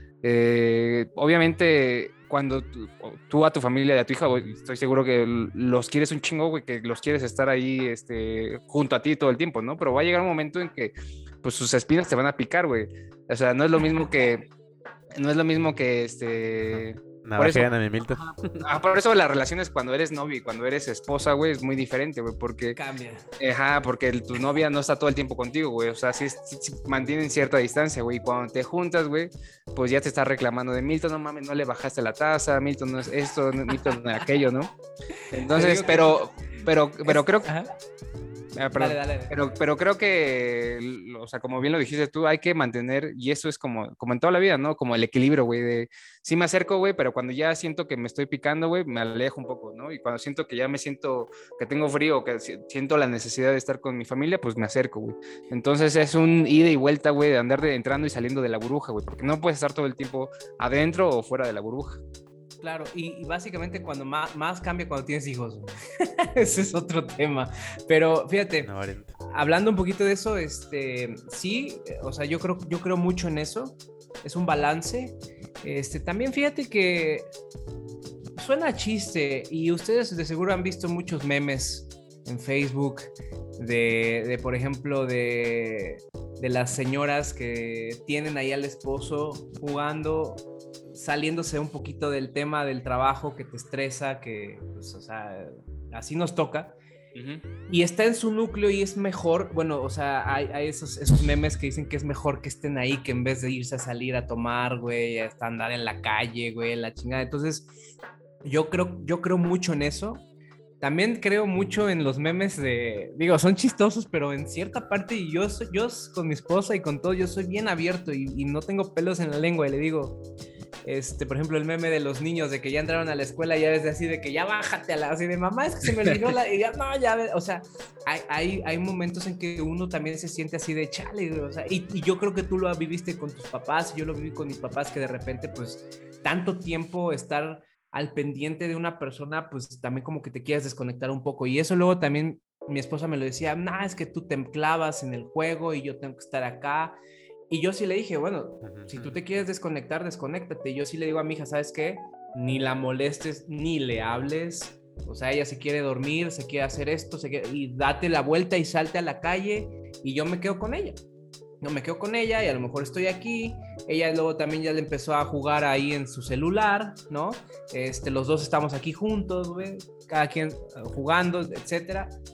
Eh, obviamente cuando tú, a tu familia y a tu hija, estoy seguro que los quieres un chingo, güey, que los quieres estar ahí este, junto a ti todo el tiempo, ¿no? Pero va a llegar un momento en que pues sus espinas te van a picar, güey. O sea, no es lo mismo que, no es lo mismo que, este, por eso, Milton. Ah, por eso las relaciones cuando eres novia y cuando eres esposa, güey, es muy diferente, güey, porque... Cambia. Ajá, porque tu novia no está todo el tiempo contigo, güey, o sea, sí, mantienen cierta distancia, güey, y cuando te juntas, güey, pues ya te está reclamando de Milton, no mames, no le bajaste la taza, Milton no es esto, Milton no es aquello, ¿no? Entonces, pero, pero, pero creo que... Ah, pero, pero creo que, o sea, como bien lo dijiste tú, hay que mantener, y eso es como, como en toda la vida, ¿no? Como el equilibrio, güey, de sí me acerco, güey, pero cuando ya siento que me estoy picando, güey, me alejo un poco, ¿no? Y cuando siento que ya me siento que tengo frío, que siento la necesidad de estar con mi familia, pues me acerco, güey. Entonces es un ida y vuelta, güey, de andar de, entrando y saliendo de la burbuja, güey, porque no puedes estar todo el tiempo adentro o fuera de la burbuja. Claro, y, básicamente cuando más, cambia cuando tienes hijos. Ese es otro tema. Pero fíjate, hablando un poquito de eso, este, sí, o sea, yo creo, yo creo mucho en eso. Es un balance. Este, también fíjate que suena chiste y ustedes de seguro han visto muchos memes en Facebook de, de por ejemplo, de, de las señoras que tienen ahí al esposo jugando saliéndose un poquito del tema del trabajo que te estresa, que, pues, o sea, así nos toca. Y está en su núcleo y es mejor, bueno, o sea, hay, esos, esos, memes que dicen que es mejor que estén ahí que en vez de irse a salir a tomar, güey, a andar en la calle, güey, la chingada. Entonces, yo creo, yo creo mucho en eso. También creo mucho en los memes de, digo, son chistosos, pero en cierta parte, y yo, yo con mi esposa y con todo, yo soy bien abierto y, y no tengo pelos en la lengua y le digo, este, por ejemplo, el meme de los niños de que ya entraron a la escuela ya desde así de que ya bájate a la así de mamá, es que se me olvidó la y ya no, ya, o sea, hay, hay, hay momentos en que uno también se siente así de chale, o sea, y, yo creo que tú lo viviste con tus papás, yo lo viví con mis papás que de repente pues tanto tiempo estar al pendiente de una persona, pues también como que te quieres desconectar un poco. Y eso luego también mi esposa me lo decía, no, es que tú te clavas en el juego y yo tengo que estar acá y yo sí le dije, bueno, si tú te quieres desconectar, desconéctate. Y yo sí le digo a mi hija, ¿sabes qué? Ni la molestes, ni le hables. O sea, ella se quiere dormir, se quiere hacer esto, se y date la vuelta y salte a la calle y yo me quedo con ella. No me quedo con ella y a lo mejor estoy aquí. Ella luego también ya le empezó a jugar ahí en su celular, ¿no? Este, los dos estamos aquí juntos, güey, cada quien eh, jugando, etcétera.